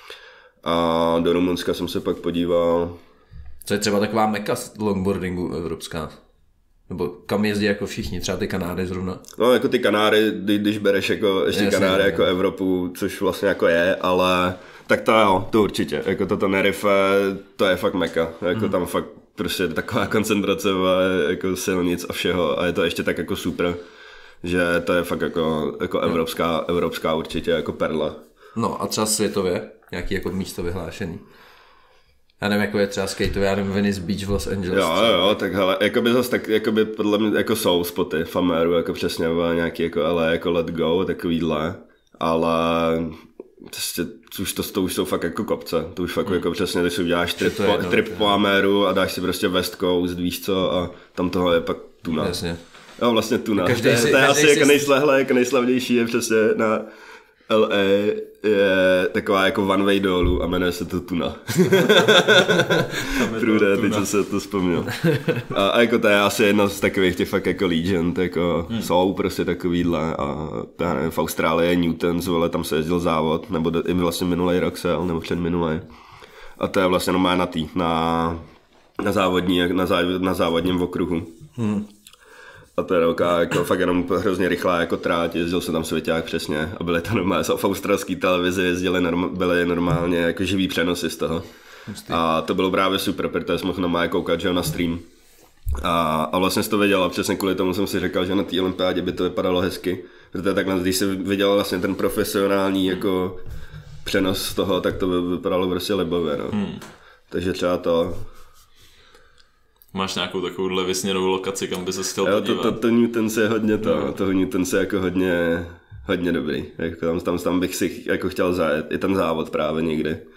A do Rumunska jsem se pak podíval, Co je třeba taková meka z longboardingu evropská? Nebo kam jezdí jako všichni, třeba ty Kanáry zrovna? No jako ty Kanáry, kdy- když bereš jako ještě Jasně, Kanáry jako Evropu, což vlastně jako je, ale tak to jo, to určitě. Jako to Tenerife, to je fakt meka. Jako Hmm. tam fakt prostě taková koncentrace jako silnic a všeho a je to ještě tak jako super, že to je fakt jako, jako evropská, evropská určitě jako perla. No a třeba světově, nějaký jako místo vyhlášený. Já nevím, jako je třeba skateově, já nevím, Venice Beach v Los Angeles. Jo, jo, tak hele, jakoby zase tak, jakoby podle mě jako jsou spoty v Ameru, jako přesně nějaký jako ale jako let go, takovýhle, ale prostě už to, to už jsou fakt jako kopce, to už fakt jako přesně, když si uděláš trip, to je po, jedno, trip po Ameru a dáš si prostě West Coast, víš co, a tam toho je pak tuna. Jasně. Jo, vlastně tuna. Každý to je, si- to je každý asi si- jako nejslehle, jako nejslavnější je přesně na LA je taková jako one way dolů a jmenuje se to tuna. Prude, teď jsem se to vzpomněl. A, a, jako to je asi jedna z takových těch fakt jako legend, jako hmm. jsou prostě takovýhle a já nevím, v Austrálii je Newtons, vole, tam se jezdil závod, nebo i vlastně minulý rok se nebo před minulý. A to je vlastně no má na tý, na, na, závodní, na, zá, na závodním okruhu. Hmm. A to je velká, jako fakt jenom hrozně rychlá jako tráť, jezdil se tam svěťák přesně a byly to normálně, v australské televizi jezdili, norm, byly normálně jako živý přenosy z toho. A to bylo právě super, protože jsem mohl normálně koukat, že na stream. A, a vlastně jsi to věděl a přesně kvůli tomu jsem si říkal, že na té olympiádě by to vypadalo hezky. Protože takhle, když jsi viděl vlastně ten profesionální jako přenos z toho, tak to by vypadalo prostě libově, no. Hmm. Takže třeba to, Máš nějakou takovouhle vysněnou lokaci, kam by se chtěl Jo, to, podívat? to, to Newton je hodně to, no. toho Newton je jako hodně, hodně dobrý. Jako tam, tam, tam, bych si jako chtěl zajet, i ten závod právě někdy.